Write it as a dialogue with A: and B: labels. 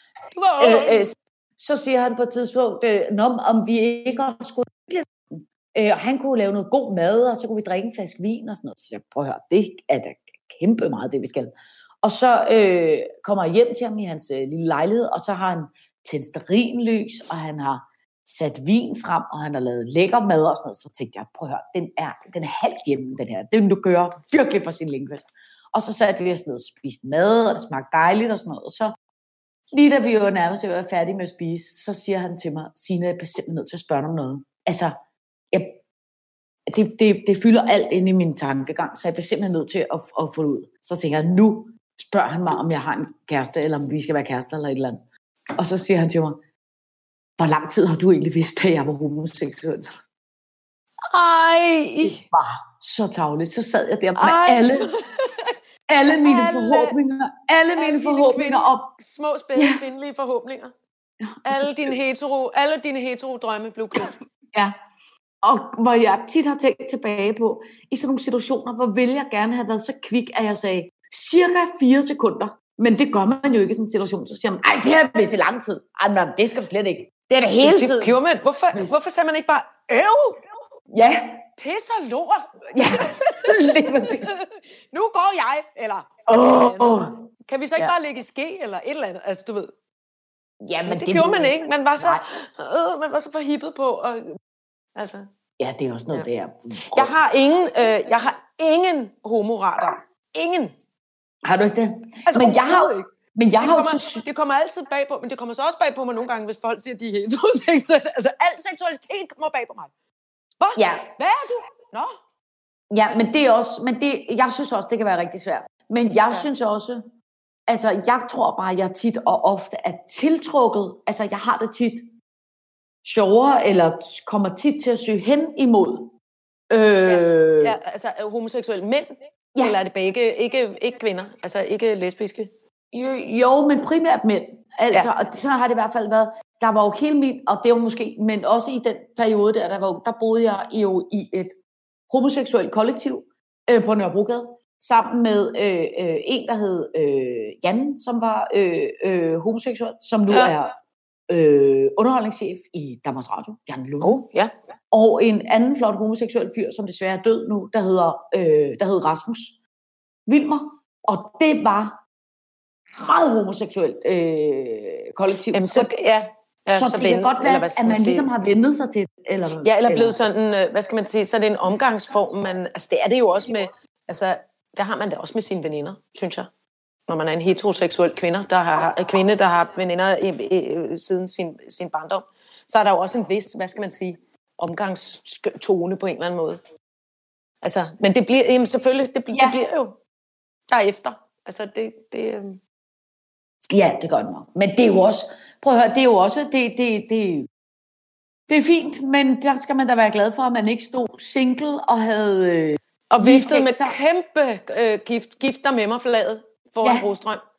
A: Du var
B: øh, øh, så siger han på et tidspunkt, øh, om vi ikke også skulle øh, og han kunne lave noget god mad, og så kunne vi drikke en flaske vin og sådan noget. Så jeg prøv at høre, det er da kæmpe meget, det vi skal. Og så øh, kommer jeg hjem til ham i hans øh, lille lejlighed, og så har han tændt stearinlys, og han har sat vin frem, og han har lavet lækker mad og sådan noget. Så tænkte jeg, prøv at høre, den er, den er halvt hjemme, den her. Den du gør virkelig for sin lingvist. Og så satte vi os ned og spiste mad, og det smagte dejligt og sådan noget. Og så lige da vi var nærmest være færdige med at spise, så siger han til mig, Signe, jeg er simpelthen nødt til at spørge dig om noget. Altså, jeg, det, det, det fylder alt ind i min tankegang, så jeg bliver simpelthen nødt til at, at få det ud. Så tænker jeg, nu spørger han mig, om jeg har en kæreste, eller om vi skal være kærester, eller et eller andet. Og så siger han til mig, hvor lang tid har du egentlig vidst, at jeg var homoseksuel?
A: Ej.
B: Det var så tavligt. Så sad jeg der med
A: Ej.
B: alle, alle mine
A: Alle-
B: forhåbninger, alle mine
A: dine
B: forhåbninger
A: kvinde-
B: op.
A: Små, spændende,
B: Ja.
A: kvindelige forhåbninger.
B: Ja,
A: Alle dine hetero, alle dine hetero drømme blev klogt.
B: Ja. Og hvor jeg tit har tænkt tilbage på, i sådan nogle situationer, hvor ville jeg gerne have været så kvik, at jeg sagde, cirka fire sekunder. Men det gør man jo ikke i sådan en situation. Så siger man, ej, det har vist i lang tid. Ej, men det skal du slet ikke. Det er det hele
A: Det
B: tiden.
A: gjorde man. Hvorfor,
B: Hvis-
A: hvorfor sagde man ikke bare, øv,
B: Ja,
A: pisser lort.
B: ja, lige præcis.
A: Nu går jeg. Eller,
B: Åh, åh.
A: kan vi så ikke
B: Ja.
A: bare lægge i ske, eller et eller andet? Altså, du ved.
B: Ja,
A: Men det, det gjorde man ikke. Man var så, øh, man var så forhippet på. Og, altså.
B: Ja, det er også noget
A: Ja.
B: der.
A: Jeg har ingen, øh, jeg har ingen homorater. Ingen.
B: Har du ikke det?
A: Altså,
B: Men jeg har,
A: ikke.
B: men jeg
A: Det
B: har jo
A: kommer, det kommer altid bag på, men det kommer så også bag på mig nogle gange, hvis folk siger, at de er heteroseksuelle. Altså, al seksualitet kommer bag på mig. Hvad?
B: Ja,
A: Hvad er du? Nå.
B: Ja, men det er også, men det, jeg synes også, det kan være rigtig svært. Men jeg
A: Ja.
B: ja. synes også, altså jeg tror bare, jeg tit og ofte er tiltrukket, altså jeg har det tit sjovere, eller kommer tit til at søge hen imod Øh,
A: Ja, altså er homoseksuelle mænd?
B: Ja.
A: Ja. Eller er det begge, ikke, ikke kvinder, altså ikke lesbiske?
B: Jo, jo, men primært mænd. Altså, ja. og så har det i hvert fald været, der var jo hele min, og det var måske, men også i den periode der, der, var, der boede jeg jo i et homoseksuelt kollektiv øh, på Nørrebrogade, sammen med øh, øh, en, der hed øh, Jan, som var øh, øh, homoseksuel, som nu. Ja. er øh, underholdningschef i Danmarks Radio, Jan Lund.
A: Oh, ja.
B: Og en anden flot homoseksuel fyr, som desværre er død nu, der hedder, øh, der hedder Rasmus Vilmer. Og det var meget homoseksuelt øh, kollektiv.
A: Jamen, så, ja, ja,
B: så, så det kan
A: ven-
B: godt være, at man
A: sige?
B: ligesom har vendet sig til. Eller,
A: Ja, eller blevet sådan, øh, hvad skal man sige, så er det en omgangsform, man, altså det er det jo også med, altså der har man det også med sine veninder, synes jeg. Når man er en heteroseksuel kvinde, der har, kvinde, der har haft veninder i, i, siden sin, sin barndom, så er der jo også en vis, hvad skal man sige, omgangstone på en eller anden måde. Altså, men det bliver, jamen selvfølgelig, det, bliver,
B: Ja.
A: det bliver jo derefter. Altså, det, det, øh,
B: Ja, det gør det nok. Men det er jo også, prøv at høre, det er jo også, det, det, det, det er fint, men der skal man da være glad for, at man ikke stod single og havde... Øh,
A: og viftet med kæmpe øh, gift, gifter med mig forladet foran
B: Ja.
A: Brostrøm.